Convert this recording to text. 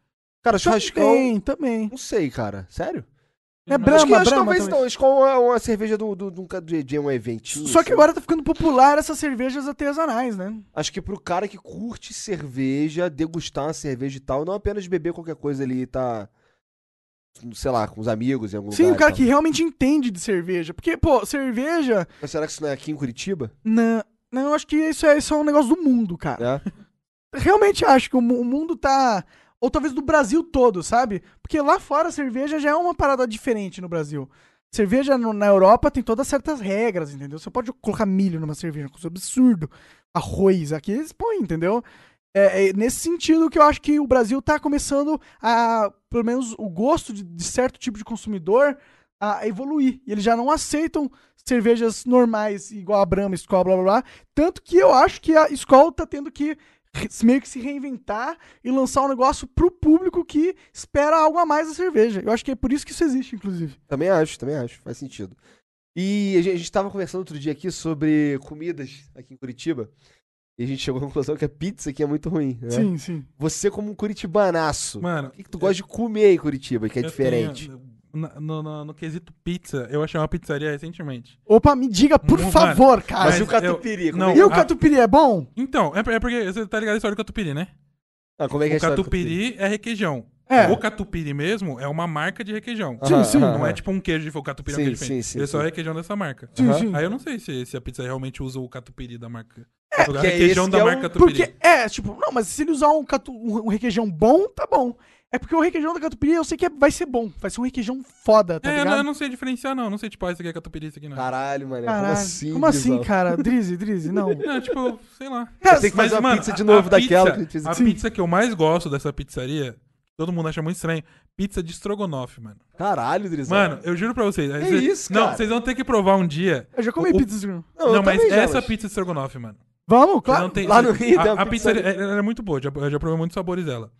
Cara, churrascão. Também, também. Não sei, cara. Sério? É Mas- Brahma, acho que, acho que Brahma talvez também. não. Acho que é uma, uma cerveja do, do, de um ca- de, de um eventinho. Só que assim. agora tá ficando popular essas cervejas artesanais, né? Acho que pro cara que curte cerveja, degustar uma cerveja e tal, não apenas beber qualquer coisa ali e tá. Sei lá, com os amigos em algum Sim, lugar. o cara e que realmente entende de cerveja. Porque, pô, cerveja. tal. Mas será que isso não é aqui em Curitiba? Não, não eu acho que isso é, isso é um negócio do mundo, cara. É. Realmente acho que o, mu- o mundo tá. Ou talvez do Brasil todo, sabe? Porque lá fora a cerveja já é uma parada diferente no Brasil. Cerveja no- na Europa tem todas certas regras, entendeu? Você pode colocar milho numa cerveja, coisa absurdo. Arroz, aqui eles põem, entendeu? É, é nesse sentido que eu acho que o Brasil tá começando a, pelo menos o gosto de, de certo tipo de consumidor a evoluir. E eles já não aceitam cervejas normais, igual a Brahma, Skol, blá blá blá. Tanto que eu acho que a Skol tá tendo que re- meio que se reinventar e lançar um negócio pro público que espera algo a mais da cerveja. Eu acho que é por isso que isso existe, inclusive. Também acho, também acho. Faz sentido. E a gente, a gente tava conversando outro dia aqui sobre comidas aqui em Curitiba. E a gente chegou à conclusão que a pizza aqui é muito ruim. Né? Sim, sim. Você, como um curitibanaço, Mano, o que, que tu gosta de comer em Curitiba, que é eu diferente? tenho- na- no, no- no quesito pizza, eu achei uma pizzaria recentemente. Opa, me diga, por Mano, favor, cara. Mas, e o eu- catupiry? Como não, é E o a- catupiry é bom? Então, é, é porque você tá ligado a história do catupiry, né? Ah, como é que é a O história do catupiry é requeijão. É. O catupiry mesmo é uma marca de requeijão. Aham, sim, aham, Não é aham. tipo um queijo de fogo, catupiry é um Sim, queijo diferente. sim, sim, Ele só sim. é requeijão dessa marca. Sim, Aham. sim. Aí eu não sei se, se a pizza realmente usa o catupiry da marca. O que é requeijão esse da que é o- marca Tupiri. Porque, é, tipo, não, mas se ele usar um, catu- um- um requeijão bom, tá bom. É porque o requeijão da catupiry eu sei que é- vai ser bom. Vai ser um requeijão foda, tá é, eu ligado? não, eu não sei diferenciar, não. Não sei, tipo, ah, esse aqui é catupiry, esse aqui não. Caralho, mano. Como Caralho, assim? Como assim, Grisal? cara? Drizzy, Drizzy, não. Não, tipo, sei lá. Cara, tem que fazer Mas, uma mano, pizza de a- novo a daquela pizza- que a gente fez A assim. pizza que eu mais gosto dessa pizzaria, todo mundo acha muito estranho, pizza de estrogonofe, mano. Caralho, Drizão. Mano, eu juro pra vocês. aí vocês- isso, Não, cara? vocês vão ter que provar um dia. eu já comi O- o- pizza de grão. eu Não, mas também já, essa mas- pizza de estrogonofe, mano. Vamos, claro. não tem- lá no Rio tem a, uma a pizza pizzaria. era muito boa, já- eu já provei muitos sabores dela.